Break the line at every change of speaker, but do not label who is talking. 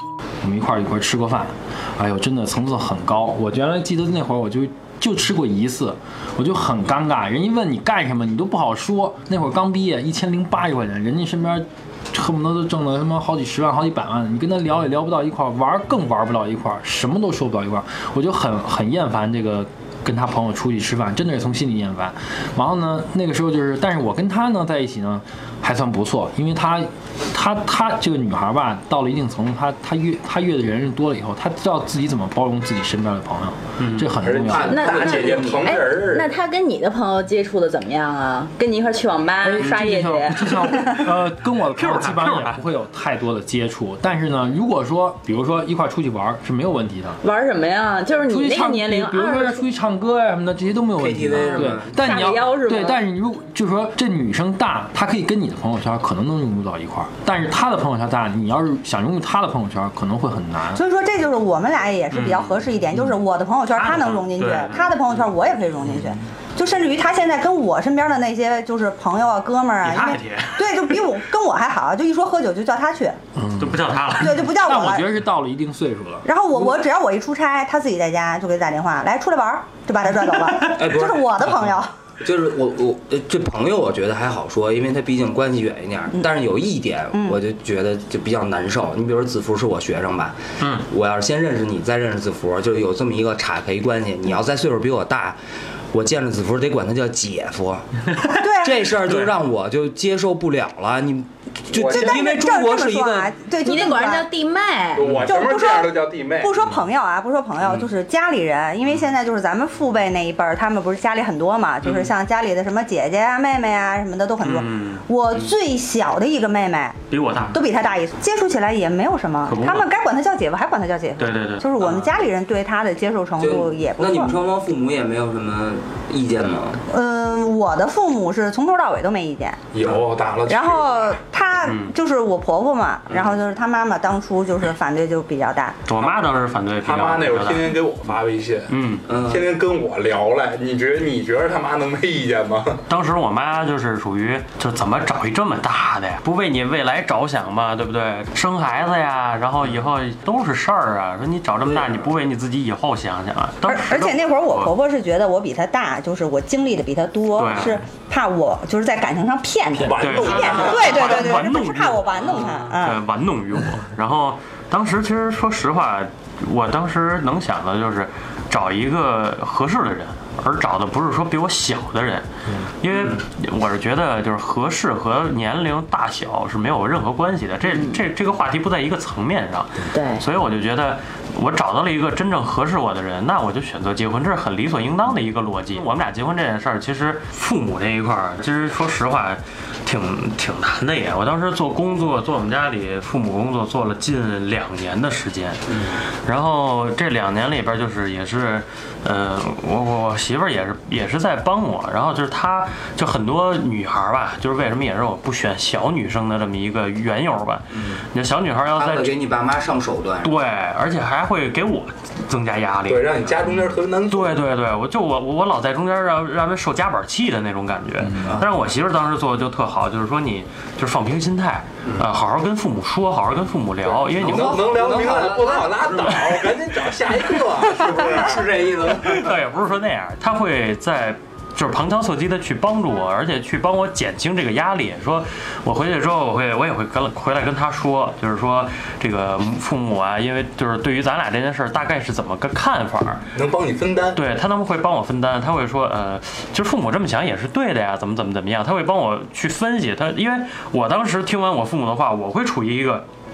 我们一块儿一块儿吃过饭，哎呦，真的层次很高。我原来记得那会儿我就就吃过一次，我就很尴尬，人家问你干什么，你都不好说。那会儿刚毕业，一千零八十块钱，人家身边恨不得都挣了他妈好几十万、好几百万，你跟他聊也聊不到一块儿，玩儿更玩不到一块儿，什么都说不到一块儿，我就很很厌烦这个。跟他朋友出去吃饭，真的是从心里厌烦。然后呢，那个时候就是，但是我跟他呢在一起呢，还算不错，因为他，他他这个女孩吧，到了一定程度，她她越她越的人多了以后，她知道自己怎么包容自己身边的朋友，这很
而且
重要。
大
那
大姐姐疼
哎
人，儿，
那他跟你的朋友接触的怎么样啊？跟你一块儿去网吧刷夜
就
去，
像就像呃，跟我的朋友基本
Q
上
他
也不会有太多的接触，但是呢，如果说比如说一块儿出去玩儿是没有问题的。
玩什么呀？就是
出
你那
去
个
唱，
年龄，
比如
二
说
十
出去唱歌呀、什么的，这些都没有问题的。
KTV 是吧
对，但你
下个腰
要
是吧
对，但是你如就是说这女生大，她可以跟你的朋友圈可能能融入到一块儿，但是她的朋友圈大，你要是想融入她的朋友圈，可能会很难。
所以说这就是我们俩也是比较合适一点，就是我的朋友圈
他
他能
能
融进去
对，
他的朋友圈我也可以融进去。就甚至于他现在跟我身边的那些就是朋友啊、哥们儿啊，
比他还
因为
贴
对，就比我跟我还好，啊就一说喝酒就叫他去，
就不叫他
嗯
了。
对，就不叫
但
我
我觉
了。
得是到了一定岁数了，
然后我我只要我一出差，他自己在家就给他打电话来出来玩儿，就把他拽走了。
哎不是
这是我的朋友，
就是我我呃这朋友我觉得还好说，因为他毕竟关系远一点儿。但是有一点
嗯
我就觉得就比较难受。你比如说子福是我学生吧，
嗯，
我要是先认识你，再认识子福，就是有这么一个差陪关系。你要再岁数比我大，我见着子福得管他叫姐夫，
对啊，
这事儿就让我就接受不了了。你就
我
就
就但
因为
这
中国是一
这么说
个
啊，对，就
你得
这么
管人
说
叫
啊
弟妹。
我前面这样都叫弟妹，
不说朋友啊，不说朋
嗯
友，就是家里人，因为现在就是咱们父辈那一辈儿，他们不是家里很多嘛，就是像家里的什么姐姐啊、妹妹啊什么的都很多。
嗯，
我最小的一个妹妹
比我大。
都比她大一岁，接触起来也没有什么
可不，嘛
他们该管她叫姐夫还管她叫姐夫，
对对对嗯
就，是我们家里人对她的接受程度
就
也不
那你们
错。
双方父母也没有什么意见吗？
嗯，我的父母是从头到尾都没意见，
有打了去，
然后她
嗯
就是我婆婆嘛，然后就是她妈妈当初就是反对就比较大，
我妈当时反对比较
他妈那会儿天天给我发微信，
嗯，
嗯，
天天跟我聊来，你觉得你觉得他妈能没意见吗？
当时我妈就是属于，就怎么找一这么大的呀？不为你未来着想嘛，对不对？生孩子呀，然后以后都是事儿啊。说你找这么大，
对啊
你不为你自己以后想想啊？当
而
时
而且那会儿我婆
婆
婆是觉得我比她大，就是我经历的比她多，
对
是怕我就是在感情上骗她，
玩
对
弄
她
骗她，
她
对对对
玩
对，是不
弄
是
你
怕我玩弄她
对
啊？
玩弄于我。然后当时其实说实话，我当时能想的就是。找一个合适的人，而找的不是说比我小的人，因为我是觉得就是合适和年龄大小是没有任何关系的，这这这个话题不在一个层面上，
对
所以我就觉得我找到了一个真正合适我的人，那我就选择结婚，这是很理所应当的一个逻辑。我们俩结婚这件事儿，其实父母这一块儿，其实说实话，挺挺难的也。我当时做工作，做我们家里父母工作，做了近两年的时间，然后这两年里边儿就是也是，呃，我我我媳妇儿也是也是在帮我，然后就是她就很多女孩儿吧，就是为什么也是我不选小女生的这么一个缘由吧。你说小女孩儿要
他
在
会给你爸妈上手段，
对，而且还会给我增加压力。
对，让你夹中间特别难做。
对对对，我就我我我老在中间让让人受夹板气的那种感觉。
嗯啊
但是我媳妇儿当时做的就特好，就是说你就是放平心态，呃，好好跟父母说，好好跟父母聊，因为你们
嗯能能聊明白不能拉倒，赶紧找下一个， 是不是？
是这意思吗？
倒也不是说那样，他会在。就是旁敲侧击的去帮助我，而且去帮我减轻这个压力。说我回去之后，我会我也会跟回来跟他说，就是说这个父母啊，因为就是对于咱俩这件事儿大概是怎么个看法儿，
能帮你分担。
对他他们会帮我分担，他会说，呃，就是父母这么想也是对的呀，怎么怎么怎么样，他会帮我去分析他，因为我当时听完我父母的话，我会处于一个